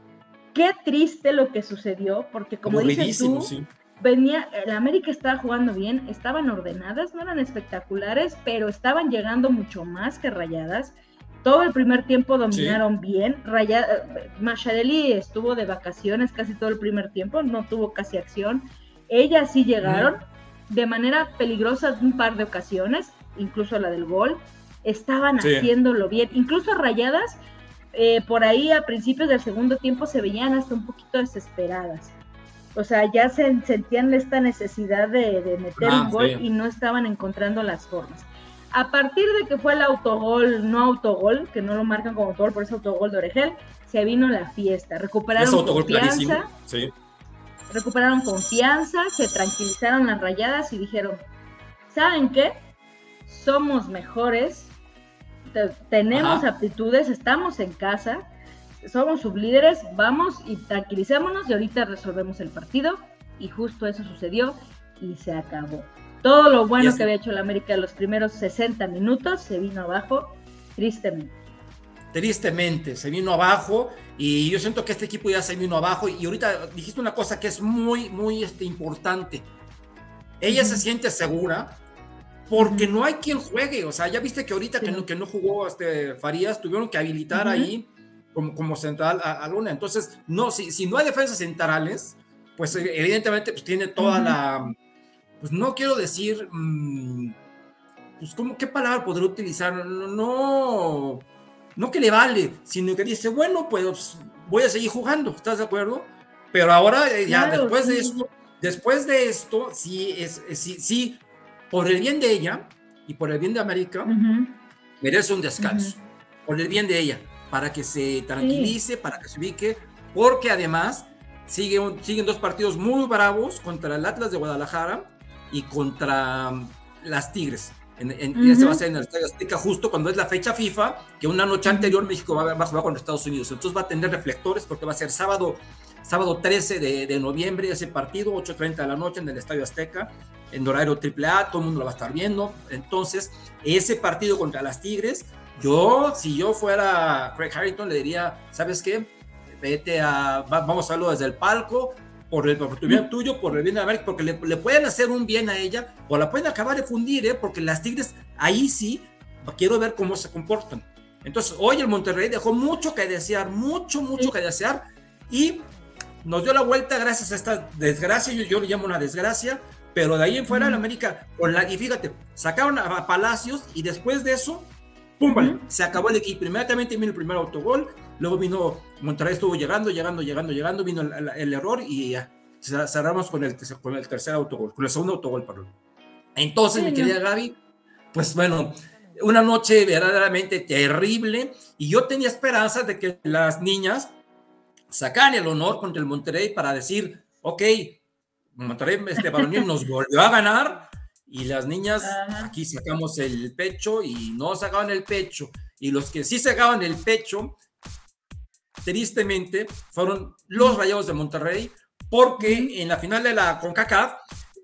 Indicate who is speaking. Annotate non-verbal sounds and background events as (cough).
Speaker 1: Qué triste lo que sucedió, porque como dices tú, venía, el América estaba jugando bien, estaban ordenadas, no eran espectaculares, pero estaban llegando mucho más que Rayadas. Todo el primer tiempo dominaron bien. Raya, eh, Macharelli estuvo de vacaciones casi todo el primer tiempo, no tuvo casi acción. Ellas sí llegaron de manera peligrosa un par de ocasiones, incluso la del gol. Estaban haciéndolo bien, incluso rayadas. Eh, por ahí a principios del segundo tiempo se veían hasta un poquito desesperadas. O sea, ya se sentían esta necesidad de, meter un ah, gol y no estaban encontrando las formas. a partir de que fue el autogol, no autogol, que no lo marcan como autogol, por eso autogol de Oregel, se vino la fiesta. Recuperaron confianza. Sí. Recuperaron confianza, se tranquilizaron las rayadas y dijeron, ¿saben qué? Somos mejores, tenemos aptitudes, estamos en casa, somos sublíderes, vamos y tranquilicémonos y ahorita resolvemos el partido. Y justo eso sucedió y se acabó. Todo lo bueno que había hecho la América en los primeros 60 minutos se vino abajo, tristemente.
Speaker 2: Tristemente, se vino abajo y yo siento que este equipo ya se vino abajo. Y ahorita dijiste una cosa que es muy, muy este, importante. Ella se siente segura porque no hay quien juegue, o sea, ya viste que ahorita que, no, que no jugó este Farías, tuvieron que habilitar ahí como, como central a, Luna. Entonces, no, si, si no hay defensas centrales, pues evidentemente pues, tiene toda la pues no quiero decir, mm, pues ¿cómo, ¿qué palabra podré utilizar? No, no que le vale, sino que dice, bueno, pues voy a seguir jugando, ¿estás de acuerdo? Pero ahora, eh, ya después de esto, después de esto, sí, es, sí, sí, por el bien de ella y por el bien de América, merece un descanso, por el bien de ella, para que se tranquilice, para que se ubique, porque además sigue siguen dos partidos muy bravos contra el Atlas de Guadalajara y contra mm, las Tigres. En, en, va a ser en el Estadio Azteca justo cuando es la fecha FIFA, que una noche anterior México va, a jugar con Estados Unidos. Entonces va a tener reflectores porque va a ser sábado, sábado 13 de, de noviembre ese partido, 8.30 de la noche en el Estadio Azteca, en horario AAA, todo el mundo lo va a estar viendo. Entonces, ese partido contra las Tigres, yo, si yo fuera Craig Harrington, le diría, ¿sabes qué? Vete a, vamos a verlo desde el palco, por el por tu bien tuyo, por el bien de América, porque le, pueden hacer un bien a ella o la pueden acabar de fundir, ¿eh? porque las Tigres ahí sí quiero ver cómo se comportan. Entonces, hoy el Monterrey dejó mucho que desear, mucho, mucho que desear y nos dio la vuelta gracias a esta desgracia, yo, yo le llamo una desgracia, pero de ahí en fuera el América, con la, y fíjate, sacaron a, Palacios y después de eso, ¡pum! Se acabó el equipo. Inmediatamente vino el primer autogol, Luego vino, Monterrey estuvo llegando, llegando, llegando, llegando, vino el, error y ya cerramos con el, con el tercer autogol, con el segundo autogol, perdón. Entonces, mi querida Gaby, pues bueno, una noche verdaderamente terrible y yo tenía esperanza de que las niñas sacaran el honor contra el Monterrey para decir, ok, Monterrey este varonil nos (laughs) volvió a ganar y las niñas aquí sacamos el pecho y no sacaban el pecho. Y los que sí sacaban el pecho tristemente, fueron los Rayados de Monterrey, porque en la final de la CONCACAF